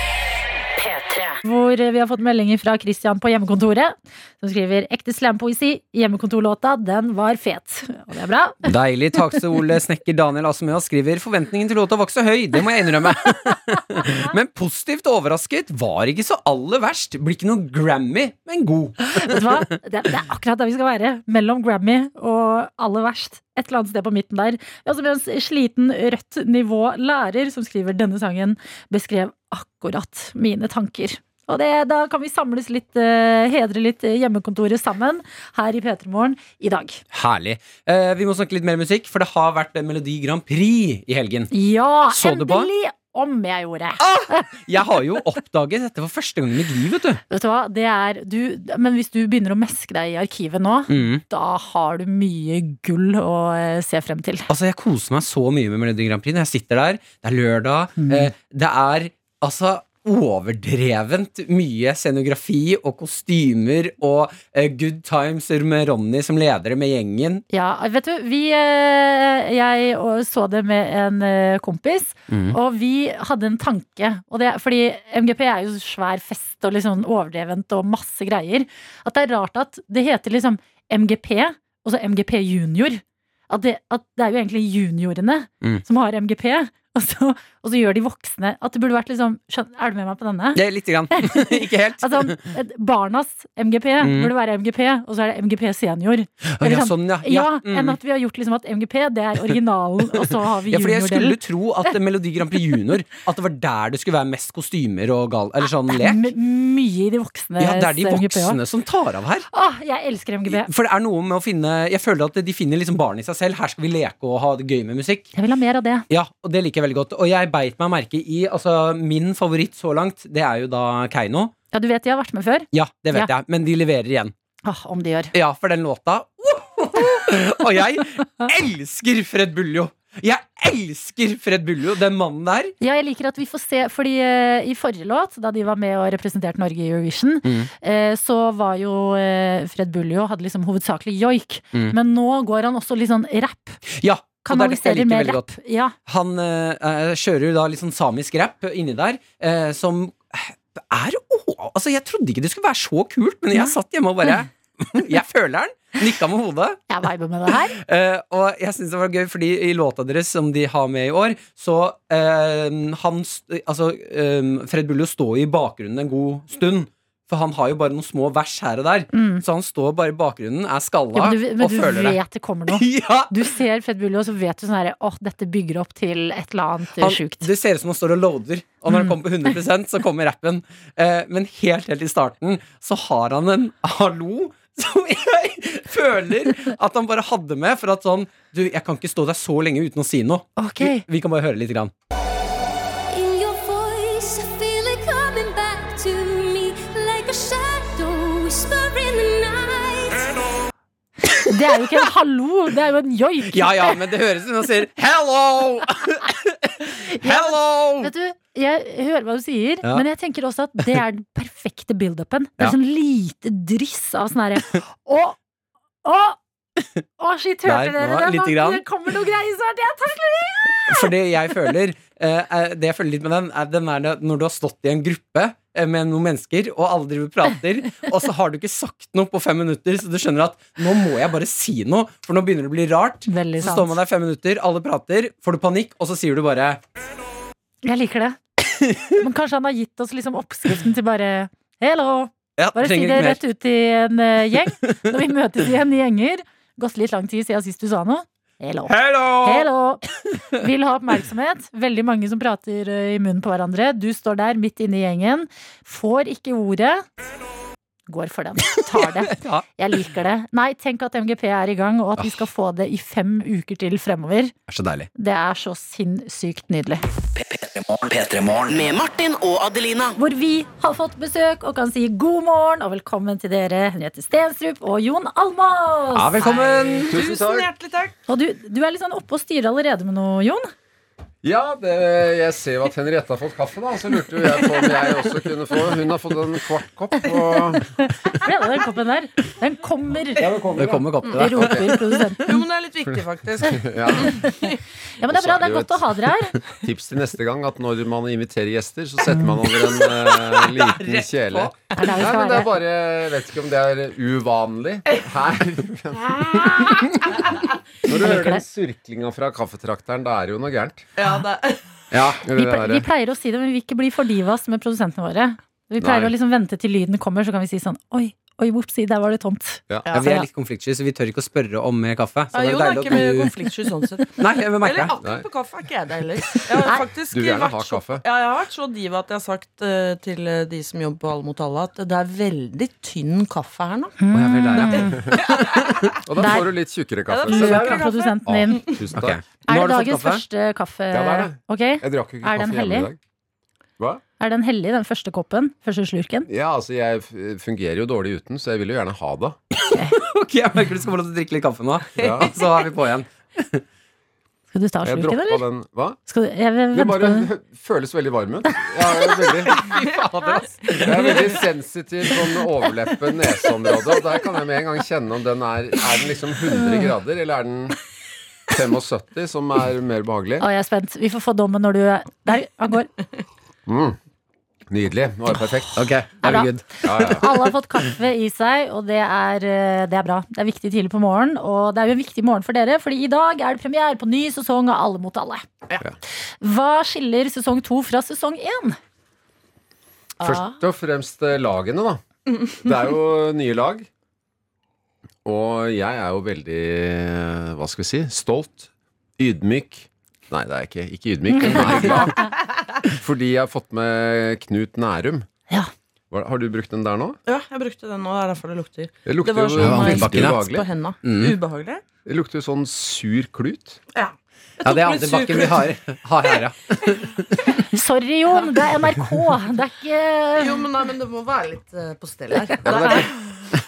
Hvor eh, vi har fått meldinger fra Christian på hjemmekontoret, som skriver ekte slampoesi. Hjemmekontorlåta, den var fet. Og det er bra. Deilig. Takse-Ole snekker Daniel Asmøa skriver forventningen til låta var ikke så høy, det må jeg innrømme. Men positivt overrasket var ikke så aller verst. Blir ikke noe Grammy, men god. Vet du hva? Det, det er akkurat der vi skal være. Mellom Grammy og aller verst. Et eller annet sted på midten der. Vi har også med oss sliten rødt nivå lærer som skriver denne sangen beskrev akkurat mine tanker. Og det, da kan vi samles litt, eh, hedre litt hjemmekontoret sammen her i P3 Morgen i dag. Herlig. Eh, vi må snakke litt mer musikk, for det har vært eh, Melodi Grand Prix i helgen. Ja, Så du på? endelig! Om jeg gjorde. Jeg har jo oppdaget dette for første gang i mitt liv, vet du. Vet du hva, det er du, Men hvis du begynner å meske deg i arkivet nå, Mm. da har du mye gull å eh, se frem til. Altså, jeg koser meg så mye med Melodi Grand Prix. Når jeg sitter der, det er lørdag, Mm. eh, det er altså overdrevent mye scenografi og kostymer og eh, good times med Ronny som ledere med gjengen. Ja, vet du, vi eh, Jeg og- så det med en eh, kompis, og vi hadde en tanke. Og det, fordi MGP er jo svær fest og liksom overdrevent og masse greier. At det er rart at det heter liksom MGP, og så MGP junior. At det, at det er jo egentlig juniorene Mm. som har MGP, og så, og så gjør de voksne At det burde vært liksom skjøn- Er du med meg på denne? Det er lite grann. Ikke helt. Altså, et- barnas MGP Mm. burde være MGP, og så er det MGP senior. Å, ja, sånn, ja. Ja, enn mm. at vi har gjort liksom at MGP det er originalen, og så har vi Ja, fordi jeg skulle juniordelen. tro at eh, Melodi Grand Prix Junior At det var der det skulle være mest kostymer og gal... Eller sånn lek. M- Mye i de voksne. Ja, det er de MGP også. voksne som tar av her. Åh, jeg elsker MGP. For det er noe med å finne Jeg føler at de finner liksom barn i seg selv. Her skal vi leke og ha det gøy med musikk. Jeg vil ha mer av det. Ja, og det liker jeg veldig godt. Og jeg beit meg merke i Altså, min favoritt så langt, det er jo da Keiino. Ja, du vet de har vært med før? Ja, det vet Ja. jeg, men de leverer igjen. Åh, om de gjør. Ja, for den låta Og jeg elsker Fred Buljo! Jeg elsker Fred Buljo, den mannen der. Ja, jeg liker at vi får se, fordi eh, i forrige låt, da de var med og representerte Norge i Eurovision, Mm. eh, så var jo eh, Fred Buljo hadde liksom hovedsakelig joik, Mm. men nå går han også litt sånn rapp. Ja, og det er dette jeg Kanaliserer liker mer veldig rapp. godt. Ja. Han eh, eh, kjører jo da litt sånn samisk rap inni der, eh, som er å, Altså, jeg trodde ikke det skulle være så kult, men jeg satt hjemme og bare Jeg føler den. Nikka med hodet. Jeg viber med det her. Eh, og jeg syns det var gøy, fordi i låta deres som de har med i år, så eh, han, st- altså, eh, Fred Buljo står jo i bakgrunnen en god stund. For han har jo bare noen små vers her og der. Mm. Så han står bare i bakgrunnen, er skalla Ja, men du, men og du føler det. vet det kommer noe. Ja, Du ser Fred Bulli, og så vet du sånn herre Åh, dette bygger opp til et eller annet eh, han, sjukt. det ser ut som han står og loader, og Mm. når han kommer på 100 så kommer rappen. Eh, men helt helt i starten så har han en hallo som jeg føler at han bare hadde med for at sånn Du, jeg kan ikke stå der så lenge uten å si noe. Ok. Vi, vi kan bare høre litt. Grann. In your voice, I feel it coming back to me like a shadow whisper in the night. Det er jo ikke en hallo, det er jo en joik. Ja ja, men det høres ut som han sier 'hello'! Hello! Vet du, jeg hører hva du sier, Mm. Ja. men jeg tenker også at det er den perfekte build-upen. Det er Ja. sånn lite dryss av sånn herre Å, å, å, shit, hørte Der, dere nå, det? lite Nå- grann. Det kommer noe greier snart. Jeg takler det! For det jeg føler eh, er- Det jeg føler litt med den, er den er det- når du har stått i en gruppe eh, med noen mennesker og alle driver og prater, og så har du ikke sagt noe på fem minutter, så du skjønner at nå må jeg bare si noe, for nå begynner det å bli rart. Veldig Så står man sant. der fem minutter, alle prater, får du panikk, og så sier du bare Jeg liker det. Men kanskje han har gitt oss liksom oppskriften til bare Hello! ja, Bare si trenger det ikke mer. rett ut i en eh, gjeng. Når vi møtes igjen i gjenger. Gått litt lang tid siden sist du sa noe. Hello. Hello! Hello! Vil ha oppmerksomhet. Veldig mange som prater eh, i munnen på hverandre. Du står der midt inne i gjengen. Får ikke ordet. Går for den. Tar det. Ja. Jeg liker det. Nei, tenk at MGP er i gang, og at vi skal få det i fem uker til fremover. Det er så deilig. Det er så sinnssykt nydelig. P3morgen. Med Martin og Adelina. Hvor vi har fått besøk og kan si god morgen og velkommen til dere, Henriette Stenstrup og Jon Almaas. Ja, velkommen! Tusen takk. Og du, du er litt sånn oppe og styrer allerede med noe, Jon. Ja, det, jeg ser jo at Henriette har fått kaffe, da. Så lurte jo jeg på om jeg også kunne få. Hun har fått en kvart kopp. Og Ble det den koppen der? Den kommer. Det kommer kopp til Det deg. roper produsenten. Jo, men det er litt viktig, faktisk. ja, Ja, men det er bra. Det er godt å ha dere her. tips til neste gang at når man inviterer gjester, så setter man over en eh, liten kjele. Det er der vi Nei, skal men det er være. bare Jeg vet ikke om det er uvanlig her. Når du hører den surklinga fra kaffetrakteren, da er det jo noe gærent. Ja, det er Ja, Vi, ple- vi pleier å si det, men vi vil ikke bli for divas med produsentene våre. Vi pleier Nei. å liksom vente til lyden kommer, så kan vi si sånn Oi, oi, bortsi, der var det tomt. ja. Ja, vi er litt konfliktsky, så vi tør ikke å spørre om mer kaffe. Så Ja, det Jon var Ah, er deilig ikke med at du konfliktsky sånn sett. Nei, jeg merker Eller det. Nei. akkurat på kaffe er ikke jeg det heller. Jeg har faktisk Du vil gjerne vært ha så- kaffe. Ja, jeg har vært så diva at jeg har sagt eh, til eh, de som jobber på Alle mot alle, at det er veldig tynn kaffe her nå. Å, ja, vel, Mm. der, ja. Og da Der. får du litt tjukkere kaffe. Ja, Så det der, er Fra ja. produsenten Ah, din. tusen Ok. takk. Er det Nå har du fått dagens kaffe. første kaffe? Ja, det er det. Ok? Jeg drakk jo ikke Er den kaffe hjemme i hellig? dag. Hva? Er den hellig, den første koppen? Første slurken? Ja, altså jeg f- fungerer jo dårlig uten, så jeg vil jo gjerne ha det. Ok, jeg merker du skal få lov til å drikke litt kaffe nå. Ja. Og så er vi på igjen. Skal du ta Jeg slurken, droppa eller? den Hva? Skal du, jeg Det venter bare på den. føles veldig varm ut. Jeg er veldig, jeg er veldig sensitiv sånn med overleppen, neseområdet, og der kan jeg med en gang kjenne om den er Er den liksom 100 grader, eller er den 75, som er mer behagelig? Å, jeg er spent. Vi får få dommen når du Der, han går. Mm. Nydelig. Nå er det perfekt. Ok, da er vi good. Ja, ja. Alle har fått kaffe i seg, og det er, eh, det er bra. Det er viktig tidlig på morgenen, og det er jo en viktig morgen for dere, fordi i dag er det premiere på ny sesong av Alle mot alle. Hva skiller sesong to fra sesong én? Først og fremst eh, lagene, da. Det er jo nye lag. Og jeg er jo veldig eh, Hva skal vi si? Stolt. Ydmyk. Nei, det er jeg ikke. Ikke ydmyk, men veldig glad. Fordi jeg har fått med Knut Nærum. Ja. Hva- Har du brukt den der nå? Ja, jeg brukte den nå, det er derfor det lukter. Det Det lukter var jo sånn Ja, eh, vannbakken, veldig ja. på ubehagelig. henda. Mm. Ubehagelig. Det lukter jo sånn sur klut. Ja. Ja, det er andre bakken vi har, har her, ja. Sorry, Jon, det er NRK. Det er ikke Jo, men, nei, men det må være litt eh, på stell her. Ja, men det er- det